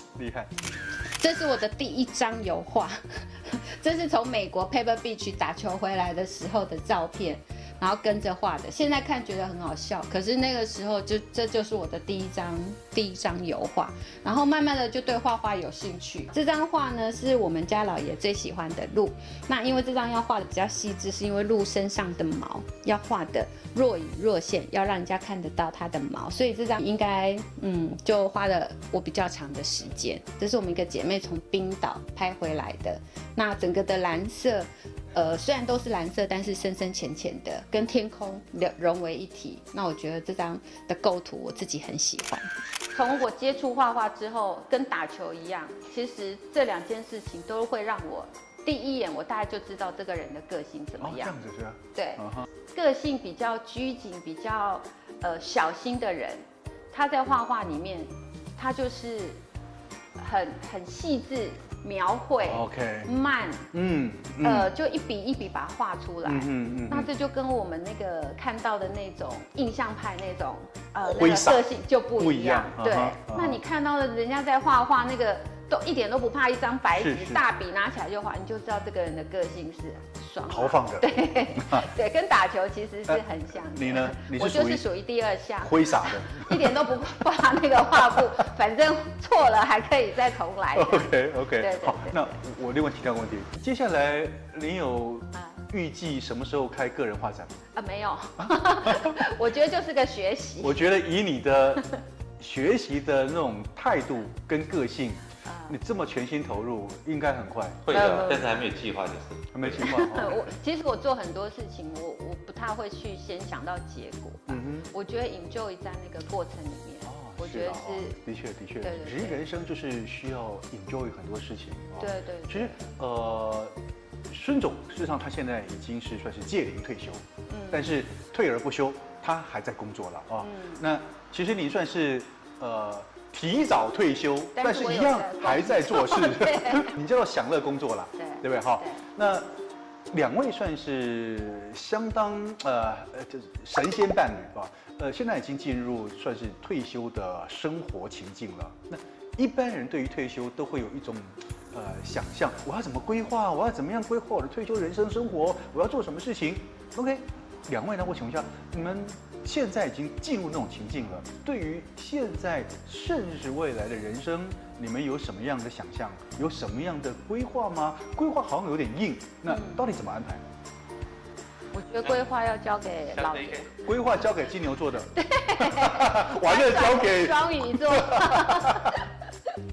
厉害。这是我的第一张油画， 这是从美国 Paper Beach 打球回来的时候的照片，然后跟着画的。现在看觉得很好笑，可是那个时候就这就是我的第一张第一张油画，然后慢慢的就对画画有兴趣。这张画呢是我们家老爷最喜欢的鹿，那因为这张要画的比较细致，是因为鹿身上的毛要画的若隐若现，要让人家看得到它的毛，所以这张应该嗯就花了我比较长的时间。这是我们一个姐妹从冰岛拍回来的，那整个的蓝色，呃虽然都是蓝色，但是深深浅浅的，跟天空融融为一体。那我觉得这张的构图我自己很喜欢。从我接触画画之后，跟打球一样，其实这两件事情都会让我第一眼我大概就知道这个人的个性怎么哦，这样。样子是吧？对，啊哈，个性比较拘谨、比较呃小心的人，他在画画里面，他就是很很细致描绘 OK 慢，嗯，嗯呃，就一笔一笔把它画出来。嗯嗯那这就跟我们那个看到的那种印象派那种呃那挥个洒个性就不不一一样样。对啊哈啊，哈那你看到的人家在画画那个。都一点都不怕一张白纸是是大笔拿起来就画，你就知道这个人的个性是爽朗豪 放的对对，跟打球其实是很像的。呃你呢你是我就属是于属于第二项，挥洒的。一点都不怕那个画布，反正错了 还可以再重 来。 OK 对对 OK，对好，那我我另外提到个问题，接下来您有啊预计什么时候开个人 画展吗？啊，没 有，我觉得就是个学习。我觉得以你的学习的那种态度跟个性，啊你这么全心投入，应该很快，会呃的，但是还没有计划就是。还没情况。哦我其实我做很多事情，我我不太会去先想到结果。嗯我觉得 enjoy 在那个过程里面，哼，哦我觉得啊哦是，的确的确，对对其实人生就是需要 enjoy 很多事情。哦对对对其实呃，孙总事实上他现在已经是算是届龄退休，嗯但是退而不休，他还在工作了啊、哦嗯那其实你算是呃提早退休，但是但是我一有样在工作，还在做事对 你叫做享乐工作啦，对对不对哈对？那两位算是相当呃呃，就是神仙伴侣吧？呃，现在已经进入算是退休的生活情境了。那一般人对于退休都会有一种呃想象，我要怎么规划？我要怎么样规划我的退休人生生活？我要做什么事情？OK，两位呢？我请问一下，你们现在已经进入那种情境了，对于现在甚至未来的人生，你们有什么样的想象？有什么样的规划吗？规划好像有点硬，那到底怎么安排？我觉得规划要交给老一爷个。规划交给金牛座的，完了交 给双鱼 座。